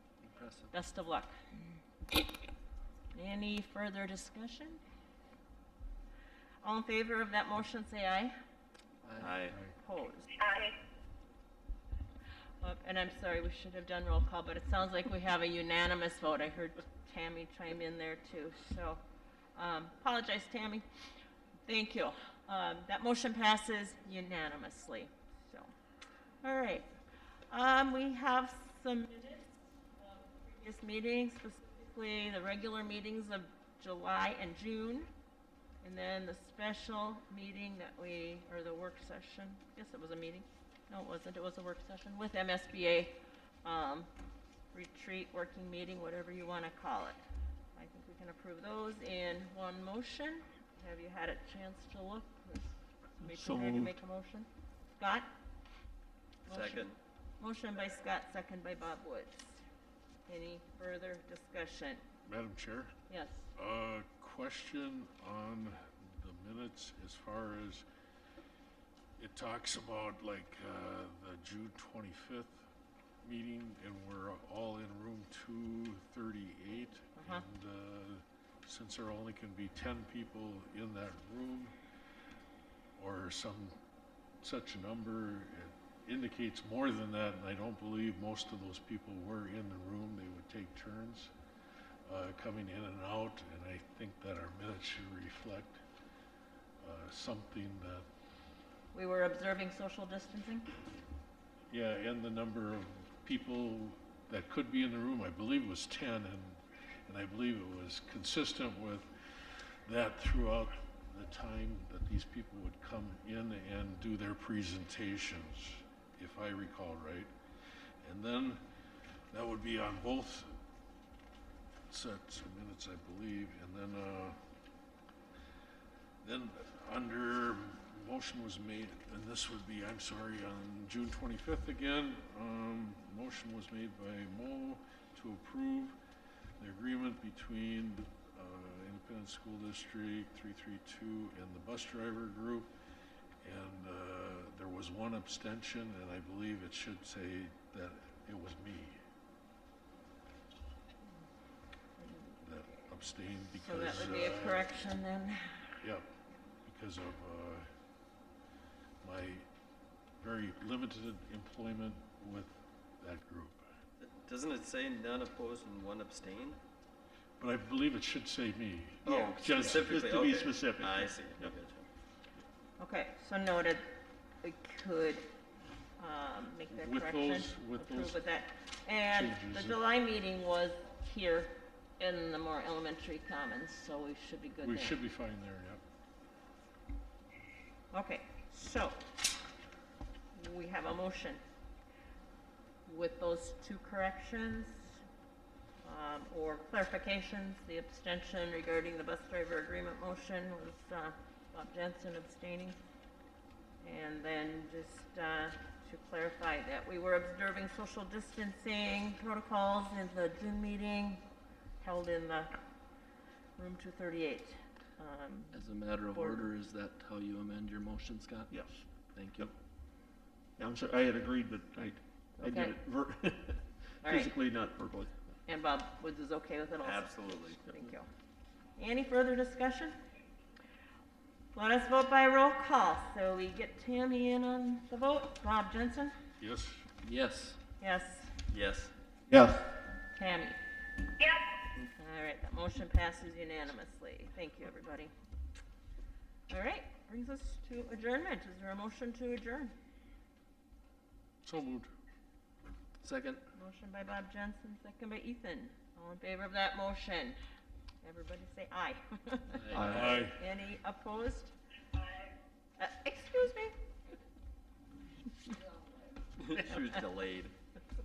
Impressive. best of luck. Any further discussion? All in favor of that motion, say aye. Aye. Opposed? Aye. Uh, And I'm sorry, we should have done roll call, but it sounds like we have a unanimous vote. I heard Tammy chime in there too, so um, apologize, Tammy. Thank you. Um, That motion passes unanimously, so. All right. Um, We have some minutes of previous meetings, specifically the regular meetings of July and June. And then the special meeting that we, or the work session, I guess it was a meeting. No, it wasn't, it was a work session with MSBA, um, retreat, working meeting, whatever you want to call it. I think we can approve those in one motion. Have you had a chance to look? Is somebody So prepared to moved. make a motion? Scott? Motion. Second. Motion by Scott, second by Bob Woods. Any further discussion? Madam Chair, Yes. a question on the minutes as far as, it talks about like, uh, the June twenty-fifth meeting and we're all in room two thirty-eight. Uh-huh. And, uh, since there only can be ten people in that room or some such a number, it indicates more than that. And I don't believe most of those people were in the room. They would take turns uh, coming in and out, and I think that our minutes should reflect uh, something that, We were observing social distancing? yeah, and the number of people that could be in the room, I believe was 10, and, and I believe it was consistent with that throughout the time that these people would come in and do their presentations, if I recall right. And then that would be on both sets of minutes, I believe, and then, uh, Then, under, motion was made, and this would be, I'm sorry, on June twenty-fifth again, um, motion was made by Mo to approve the agreement between, uh, Independent School District three-three-two and the bus driver group. And, uh, there was one abstention, and I believe it should say that it was me that abstained So because, that would be a uh, correction then? Yep, because of uh, my very limited employment with that group. Doesn't it say none opposed and one abstained? But I believe it should say me. Oh, Just- just specifically, to be okay. specific. I see. I Yep. gotcha. Okay, so noted, we could um, make that With correction. those- with approve those With that, and the changes. July meeting was here in the more elementary commons, so we should be good We there. should be fine there, yep. Okay, so, we have a motion with those two corrections, um, or clarifications, the abstention regarding the bus driver agreement motion was, uh, Bob Jensen abstaining. And then just, uh, to clarify that we were observing social distancing protocols in the June meeting held in the room two thirty-eight. Um, As a matter of Board. order, is that how you amend your motion, Scott? Yes. Thank you. Yeah, I'm sorry, I had agreed, but I, I did Okay. it ver- right. physically, not verbally. and Bob Woods is okay with it also? Absolutely. Thank you. Any further discussion? Let us vote by roll call, so we get Tammy in on the vote. Bob Jensen? Yes, Yes, Yes. Yes. Yes. Tammy? Yes. All right, that motion passes unanimously. Thank you, everybody. All right, brings us to adjournment. Is there a motion to adjourn? so moved. second? Motion by Bob Jensen, second by Ethan. All in favor of that motion? Everybody say aye. Aye. Any opposed? Uh, Excuse me? she was delayed. 아, 어.